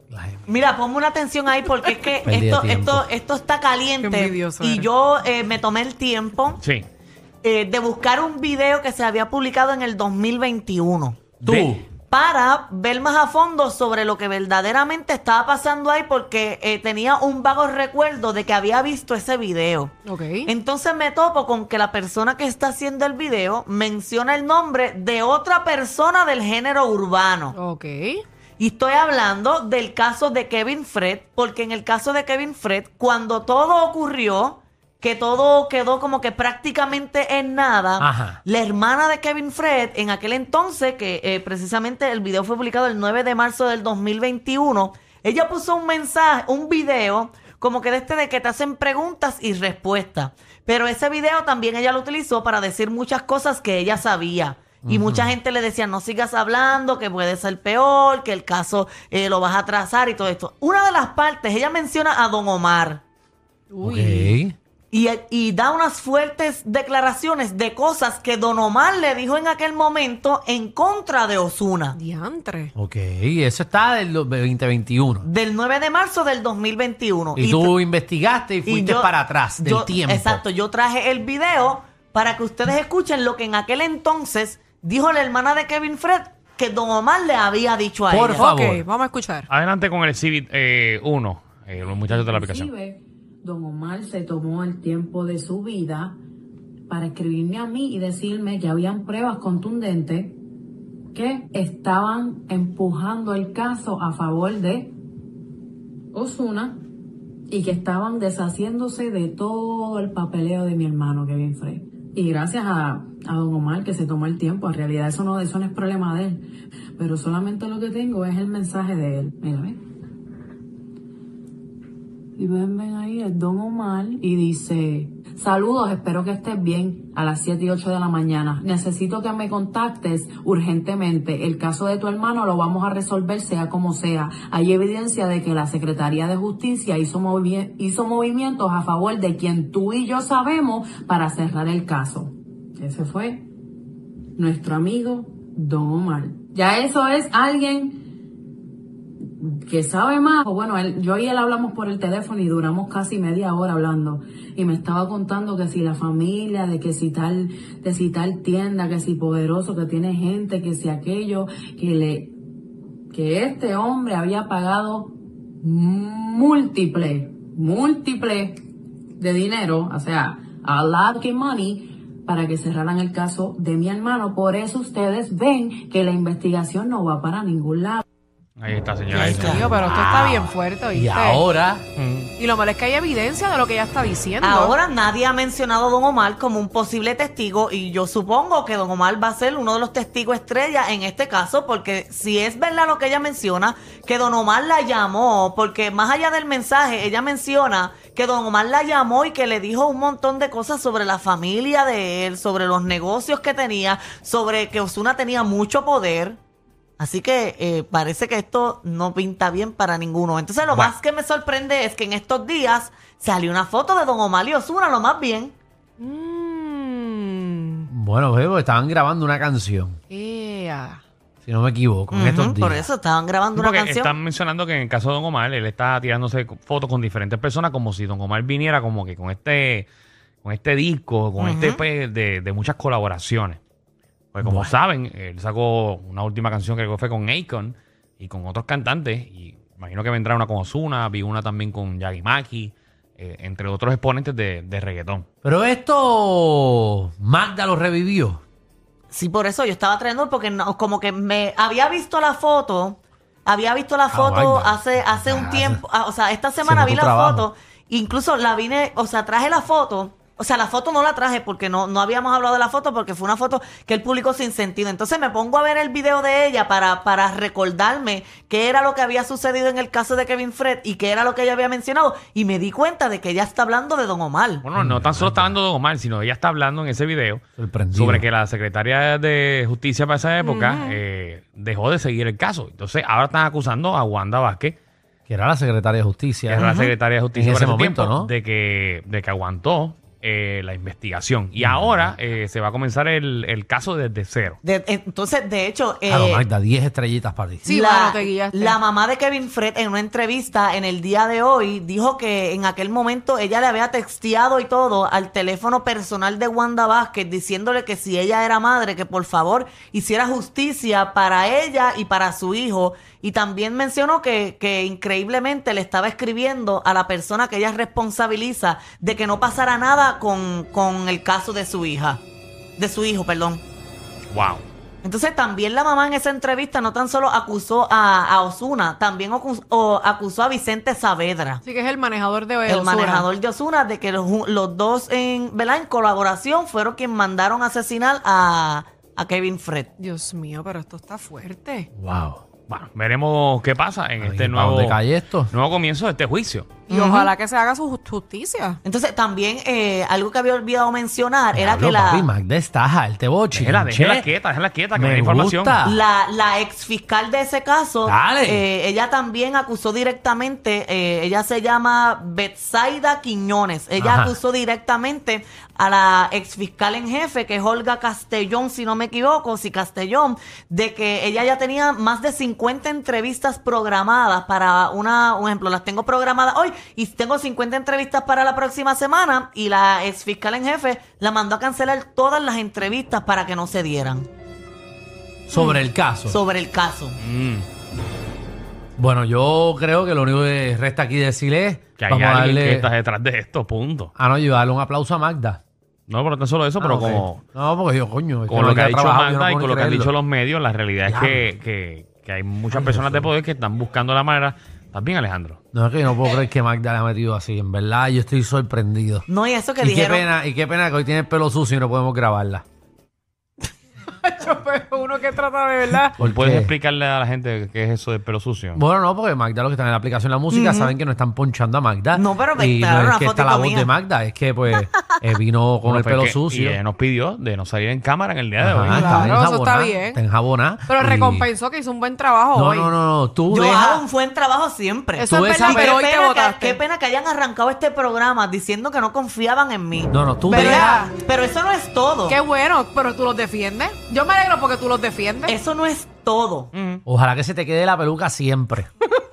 Ay, Mira, ponme una atención ahí porque es que Perdí esto, tiempo. esto, esto está Qué caliente. envidioso Y eres. yo eh, me tomé el tiempo Sí. eh, de buscar un video que se había publicado en el 2021 Tú. De- para ver más a fondo sobre lo que verdaderamente estaba pasando ahí porque eh, tenía un vago recuerdo de que había visto ese video. Ok. Entonces me topo con que la persona que está haciendo el video menciona el nombre de otra persona del género urbano. Ok. Y estoy hablando del caso de Kevin Fred, porque en el caso de Kevin Fred, cuando todo ocurrió, que todo quedó como que prácticamente en nada, Ajá. la hermana de Kevin Fred, en aquel entonces, que eh, precisamente el video fue publicado el 9 de marzo del 2021, ella puso un mensaje, un video, como que de este de que te hacen preguntas y respuestas. Pero ese video también ella lo utilizó para decir muchas cosas que ella sabía. Y mucha gente le decía, no sigas hablando, que puede ser peor, que el caso eh, lo vas a atrasar y todo esto. Una de las partes, ella menciona a don Omar Uy. Ok. y, y da unas fuertes declaraciones de cosas que don Omar le dijo en aquel momento en contra de Osuna. Diantre. Ok, eso está del 2021. Del 9 de marzo del 2021. Y, tú investigaste y Y fuiste yo- para atrás del yo- tiempo. Exacto, yo traje el video para que ustedes escuchen lo que en aquel entonces dijo la hermana de Kevin Fred que Don Omar le había dicho a Por ella. favor. Ok, vamos a escuchar. Adelante con el Civic 1, los muchachos de la aplicación. Inclusive, don Omar se tomó el tiempo de su vida para escribirme a mí y decirme que habían pruebas contundentes que estaban empujando el caso a favor de Osuna y que estaban deshaciéndose de todo el papeleo de mi hermano Kevin Frey. Y gracias a, a don Omar que se tomó el tiempo, en realidad eso no, eso no es problema de él, pero solamente lo que tengo es el mensaje de él. Mira, ve. Y ven, ven ahí el Don Omar y dice, saludos, espero que estés bien a las 7 y 8 de la mañana. Necesito que me contactes urgentemente. El caso de tu hermano lo vamos a resolver sea como sea. Hay evidencia de que la Secretaría de Justicia hizo, movi- hizo movimientos a favor de quien tú y yo sabemos para cerrar el caso. Ese fue nuestro amigo Don Omar. Ya eso es alguien que sabe más, o bueno, él- yo y él hablamos por el teléfono y duramos casi media hora hablando. Y me estaba contando que si la familia, de que si tal, de si tal tienda, que si poderoso, que tiene gente, que si aquello, que le, que este hombre había pagado múltiple, múltiple de dinero, o sea, a lot of money, para que cerraran el caso de mi hermano. Por eso ustedes ven que la investigación no va para ningún lado. Ahí está, señora. Dios mío, pero esto está bien fuerte, ¿oíste? Y ahora, Y lo malo es que hay evidencia de lo que ella está diciendo. Ahora nadie ha mencionado a Don Omar como un posible testigo y yo supongo que Don Omar va a ser uno de los testigos estrella en este caso porque si es verdad lo que ella menciona, que Don Omar la llamó, porque más allá del mensaje, ella menciona que Don Omar la llamó y que le dijo un montón de cosas sobre la familia de él, sobre los negocios que tenía, sobre que Osuna tenía mucho poder. Así que eh, parece que esto no pinta bien para ninguno. Entonces lo Bueno. más que me sorprende es que en estos días salió una foto de Don Omar y Osuna, lo más bien. Mm, bueno, veo, estaban grabando una canción, ea. si no me equivoco, en estos Ujú, días. Por eso estaban grabando una Porque canción. están mencionando que en el caso de Don Omar, él está tirándose co- fotos con diferentes personas, como si Don Omar viniera como que con este, con este disco, con este pues, de, de muchas colaboraciones. Pues como saben, él sacó una última canción que creo que fue con Akon y con otros cantantes. Y imagino que vendrá una con Ozuna, vi una también con Yagimaki, eh, entre otros exponentes de, de reggaetón. Pero esto, Magda lo revivió. Sí, por eso yo estaba trayendo porque no- como que me había visto la foto, había visto la foto vaya. hace hace un Ah, tiempo, ah, o sea, esta semana haciendo vi tu la trabajo. foto, incluso la vine, o sea, traje la foto, o sea, la foto no la traje porque no no habíamos hablado de la foto porque fue una foto que él publicó sin sentido. Entonces me pongo a ver el video de ella para para recordarme qué era lo que había sucedido en el caso de Kevin Fred y qué era lo que ella había mencionado y me di cuenta de que ella está hablando de Don Omar. Bueno, no tan solo está hablando Don Omar, sino ella está hablando en ese video Sorprendido. sobre que la secretaria de justicia para esa época eh, dejó de seguir el caso. Entonces ahora están acusando a Wanda Vázquez, Que era la secretaria de que justicia. era la secretaria de justicia En para ese ese momento, tiempo, ¿no? de que, de que aguantó eh, la investigación. Y ahora eh, se va a comenzar el, el caso desde cero. De- entonces, de hecho, eh, Claro, Ah, Magda, 10 estrellitas para ti. Sí, mano, te guillaste. la mamá de Kevin Fred en una entrevista en el día de hoy dijo que en aquel momento ella le había texteado y todo al teléfono personal de Wanda Vázquez diciéndole que si ella era madre, que por favor hiciera justicia para ella y para su hijo. Y también mencionó que, que increíblemente le estaba escribiendo a la persona que ella responsabiliza de que no pasara nada con, con el caso de su hija. De su hijo, perdón. ¡Wow! Entonces también la mamá en esa entrevista no tan solo acusó a, Osuna, también acus- o- acusó a Vicente Saavedra, Así que es el manejador de el Ozuna. manejador de Osuna, de que los, ju- los dos en, ¿verdad? en colaboración fueron quienes mandaron a asesinar a, a Kevin Fred. Dios mío, pero esto está fuerte. Wow. Bueno, veremos qué pasa en Ay, este ¿pa' nuevo, dónde cae esto? nuevo comienzo de este juicio. Y ojalá que se haga su ju- justicia. Entonces también eh, algo que había olvidado mencionar era Diablo, que la... papi, Magda está alta, bochi. Déjela, déjela quieta, déjela quieta, que Me me información. gusta. La, la ex fiscal de ese caso, Ah. Dale. eh, ella también acusó directamente, eh, ella se llama Betsaida Quiñones, ella Ajá. acusó directamente a la ex fiscal en jefe, que es Olga Castellón, si no me equivoco, si Castellón, de que ella ya tenía más de 50 entrevistas programadas para una, un ejemplo, las tengo programadas hoy y tengo 50 entrevistas para la próxima semana y la ex fiscal en jefe la mandó a cancelar todas las entrevistas para que no se dieran. sobre el caso. sobre el caso. Mm. bueno, yo creo que lo único que resta aquí decir es Que hay vamos a alguien que darle está detrás de esto, punto. a no llevarle un aplauso a Magda. No, pero no solo eso, pero Ah, ok. como, no, porque Pues yo coño, es como lo que Magda ha dicho trabajado, yo no Magda y puedo con lo que han creerlo. dicho los medios, la realidad es Ya. que, que- que hay muchas personas de poder que están buscando la manera. También Alejandro. No es que yo no puedo creer que Magda la ha metido así, en verdad, yo estoy sorprendido. No, y eso que y dijeron. qué pena, y qué pena que hoy tiene el pelo sucio y no podemos grabarla. Pero uno que trata de verdad. ¿Por ¿Puedes qué? explicarle a la gente qué es eso de pelo sucio? Bueno, no, porque Magda, los que están en la aplicación de la música, saben que no están ponchando a Magda. No, pero me y no tiraron es una que está fotito la voz mía. de Magda, es que pues eh, vino con Bueno, el pues pelo que- ¿eh? sucio. Y ella nos pidió de no salir en cámara en el día de Ajá, hoy. está Claro, eso está enjabonada, bien. Está enjabonada. Pero Y- recompensó que hizo un buen trabajo No, hoy. no, no, no, Tú Yo deja- hago un buen trabajo siempre. Eso Tú es esa- verdad, Y pero hoy qué, te pena que, qué votaste. pena que hayan arrancado este programa diciendo que no confiaban en mí. No, no, tú Pero- deja- Pero eso no es todo. Qué bueno, pero tú los defiendes. Yo me alegro porque tú los defiendes. Eso no es todo. Mm. Ojalá que se te quede la peluca siempre.